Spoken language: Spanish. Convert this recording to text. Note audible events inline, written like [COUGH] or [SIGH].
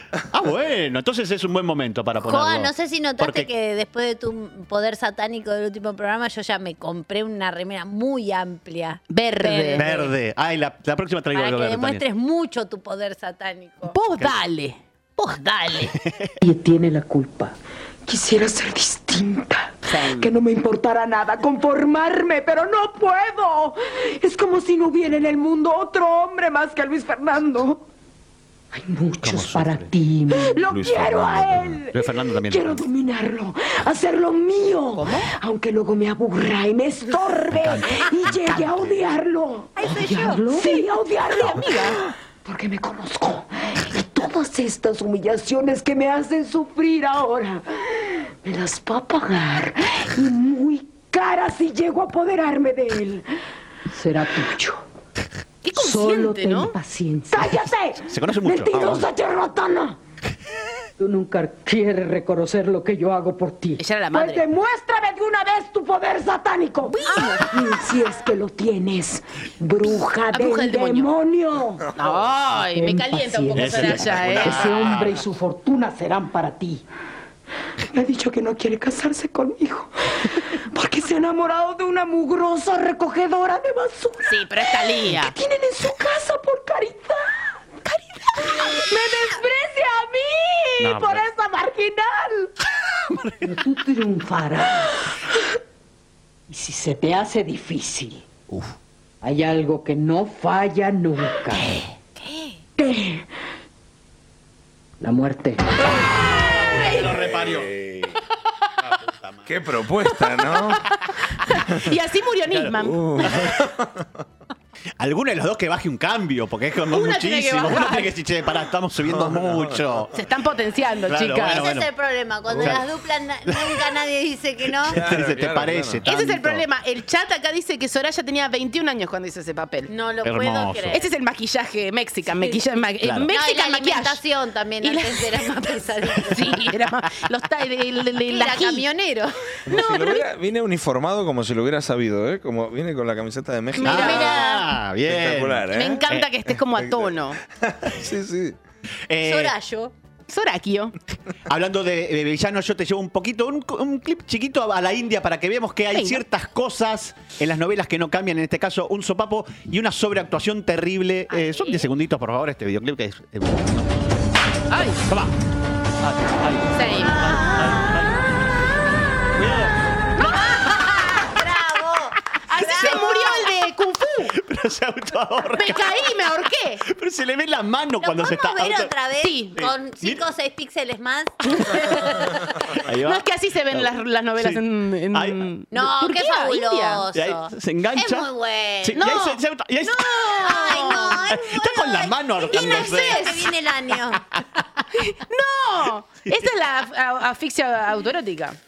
Ah, bueno, entonces es un buen momento para ponerlo. Joa, no sé si notaste Porque- que después de tu poder satánico del último programa, yo ya me compré una remera muy amplia. Verde. Verde. Ay, la, la próxima traigo Para que algo verde. también. demuestres mucho tu poder satánico. Vos dale. Vos dale. Nadie tiene la culpa. Quisiera ser distinta. Que no me importara nada, conformarme, pero no puedo. Es como si no hubiera en el mundo otro hombre más que Luis Fernando. Hay muchos para ti. Lo Luis quiero a Fernando. él. Luis Fernando también. Quiero dominarlo, hacerlo mío, aunque luego me aburra y me estorbe y llegue a odiarlo. ¿Odiarlo? Sí, a odiarlo. Porque me conozco y todas estas humillaciones que me hacen sufrir ahora me las va a pagar y muy cara si llego a apoderarme de él. Será tuyo. Qué Solo consciente, ten ¿no? paciencia. ¡Cállate! Se conoce mucho. ¡Mentirosa Ah, bueno. charlatana! Tú nunca quieres reconocer lo que yo hago por ti. Ella era la Pues madre. demuéstrame de una vez tu poder satánico. Ah. Y si es que lo tienes, bruja, Ah, del, bruja del demonio. Ay, me Ten calienta un poco paciencia, Soraya, ¿eh? Ese hombre y su fortuna serán para ti. Me ha dicho que no quiere casarse conmigo. Porque se ha enamorado de una mugrosa recogedora de basura. Sí, pero es Talía. Que tienen en su casa por caridad. ¡Caridad! ¡Me desprecia a mí! No, ¡Por pero- esa marginal! Pero tú triunfarás. Y si se te hace difícil, hay algo que no falla nunca. ¿Qué? ¿Qué? La muerte. Se lo reparió. Qué propuesta, ¿no? [LAUGHS] Y así murió [LAUGHS] Nisman. Uh. Alguno de los dos que baje un cambio, porque es como Una tiene que muchísimo. Uno bajar. tiene que decir, che, pará, [LAUGHS] estamos subiendo mucho. Se están potenciando, Claro, chicas. bueno, Ese bueno. es el problema. Cuando Claro. las duplas na- [LAUGHS] nunca nadie dice que no. Este Dice, ¿te parece? Ese es el tanto?" [LAUGHS] problema. El chat acá dice que Soraya tenía 21 años cuando hizo ese papel. No lo puedo Hermoso. creer. Ese es el maquillaje mexican, maquillaje, ma- eh, Claro. No, y la mexican maquillaje. alimentación también Y la- antes era más pesadilla. [LAUGHS] Sí, era más- los ta- el- el- el- el Era ají. camionero. Como si lo hubiera- vine uniformado como si lo hubiera sabido, ¿eh? Como vine con la camiseta [LAUGHS] de México. Mira, Ah, bien. Espectacular, ¿eh? Me encanta que estés como a tono. Sí, sí. Eh, Sorayo. Sorakio. [LAUGHS] Hablando de, de villanos, yo te llevo un poquito, un, un clip chiquito a la India para que veamos que hay Venga. ciertas cosas en las novelas que no cambian. En este caso, un sopapo y una sobreactuación terrible. Ah, Eh, son 10 segunditos, por favor, este videoclip que es. eh, Ay, Toma. same. ¡Ah! ¡Bravo! Así se murió el de Kung Fu. [LAUGHS] Pero se autoahorca. Me caí, me ahorqué. Pero se le ve la mano ¿Lo cuando podemos se está. ver auto- otra vez? Sí. Con 5 o 6 píxeles más. Ahí va. No es que así se ven las, las novelas Sí. en, en Ay. No, Turquía, qué fabuloso. India. Y ahí se engancha. Es muy bueno. Sí, y ahí se- se auto- y ahí se- Ay, no, es Está con la mano ahorcándose. bueno. Se viene el año. [LAUGHS] ¡No! Esa es la af- a- asfixia autorótica.